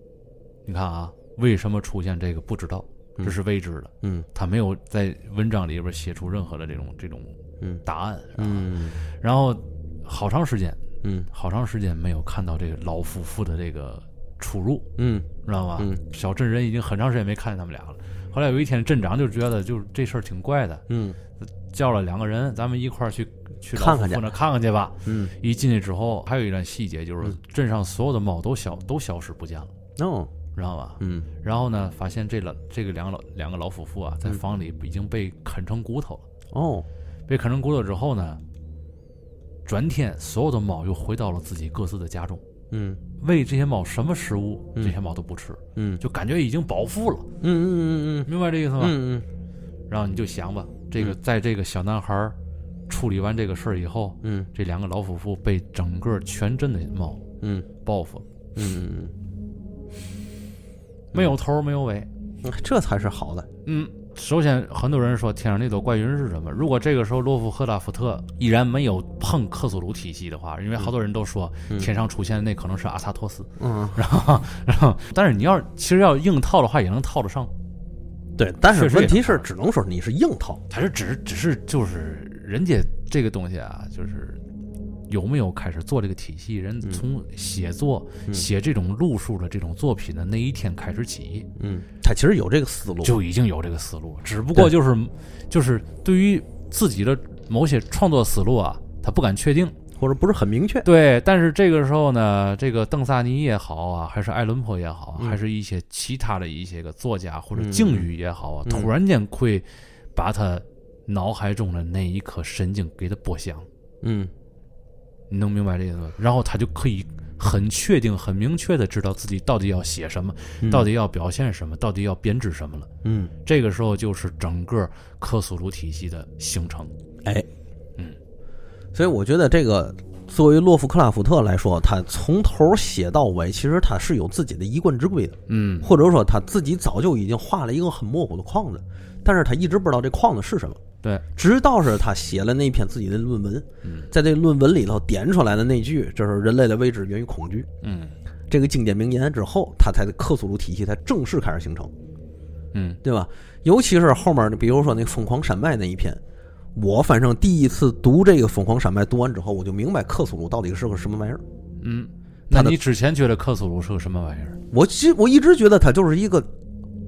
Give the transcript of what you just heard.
你看啊，为什么出现这个不知道，嗯这是未知的。嗯他没有在文章里边写出任何的这种这种嗯答案。嗯然后好长时间，嗯好长时间没有看到这个老夫妇的这个出入，嗯知道吗？嗯小镇人已经很长时间没看见他们俩了。后来有一天，镇长就觉得就是这事儿挺怪的，嗯叫了两个人，咱们一块儿去去看看去夫妇那看看去吧。嗯，一进去之后，还有一段细节，就是嗯镇上所有的猫都消都消失不见了，哦，知道吧？嗯然后呢，发现这老这个两个老两个老夫妇啊，在嗯房里已经被啃成骨头了。哦，被啃成骨头之后呢，转天所有的猫又回到了自己各自的家中。嗯。喂这些猫什么食物，嗯。这些猫都不吃，嗯。就感觉已经饱腹了，嗯嗯嗯嗯。明白这意思吗？嗯嗯。然后你就想吧，这个嗯。在这个小男孩儿处理完这个事儿以后，嗯。这两个老夫妇被整个全镇的猫嗯。报复了，嗯嗯没有头没有尾。嗯，这才是好的，嗯，首先很多人说天上那朵怪云是什么？如果这个时候洛夫赫拉夫特依然没有碰克苏鲁体系的话，因为好多人都说嗯。天上出现的那可能是阿萨托斯，嗯，然后然后，但是你要其实要硬套的话也能套得上，对，但是问题是，只能说你是硬套，它是只只是就是人家这个东西啊，就是有没有开始做这个体系，人嗯。从写作、嗯。写这种路数的这种作品的那一天开始起，嗯，他其实有这个思路，就已经有这个思路。了，只不过就是就是对于自己的某些创作思路啊，他不敢确定。或者不是很明确，对，但是这个时候呢，这个邓萨尼也好啊，还是爱伦坡也好，嗯。还是一些其他的一些个作家或者嗯。境遇也好啊，嗯。突然间会把他脑海中的那一颗神经给他拨响，嗯你能明白这意思吗？然后他就可以很确定、很明确的知道自己到底要写什么，嗯到底要表现什么，到底要编织什么了。嗯，这个时候就是整个克苏鲁体系的形成。哎，嗯，所以我觉得这个作为洛夫克拉夫特来说，他从头写到尾，其实他是有自己的一贯之规的，嗯或者说他自己早就已经画了一个很模糊的框子，但是他一直不知道这框子是什么。对，直到是他写了那篇自己的论文，嗯在这论文里头点出来的那句，就是人类的未知源于恐惧嗯这个经典名言之后，他才克苏鲁体系才正式开始形成。嗯对吧？尤其是后面，比如说那《疯狂山脉》那一篇，我反正第一次读这个《疯狂山脉》，读完之后，我就明白克苏鲁到底是个什么玩意儿。嗯，那你之前觉得克苏鲁是个什么玩意儿？我其我一直觉得他就是一个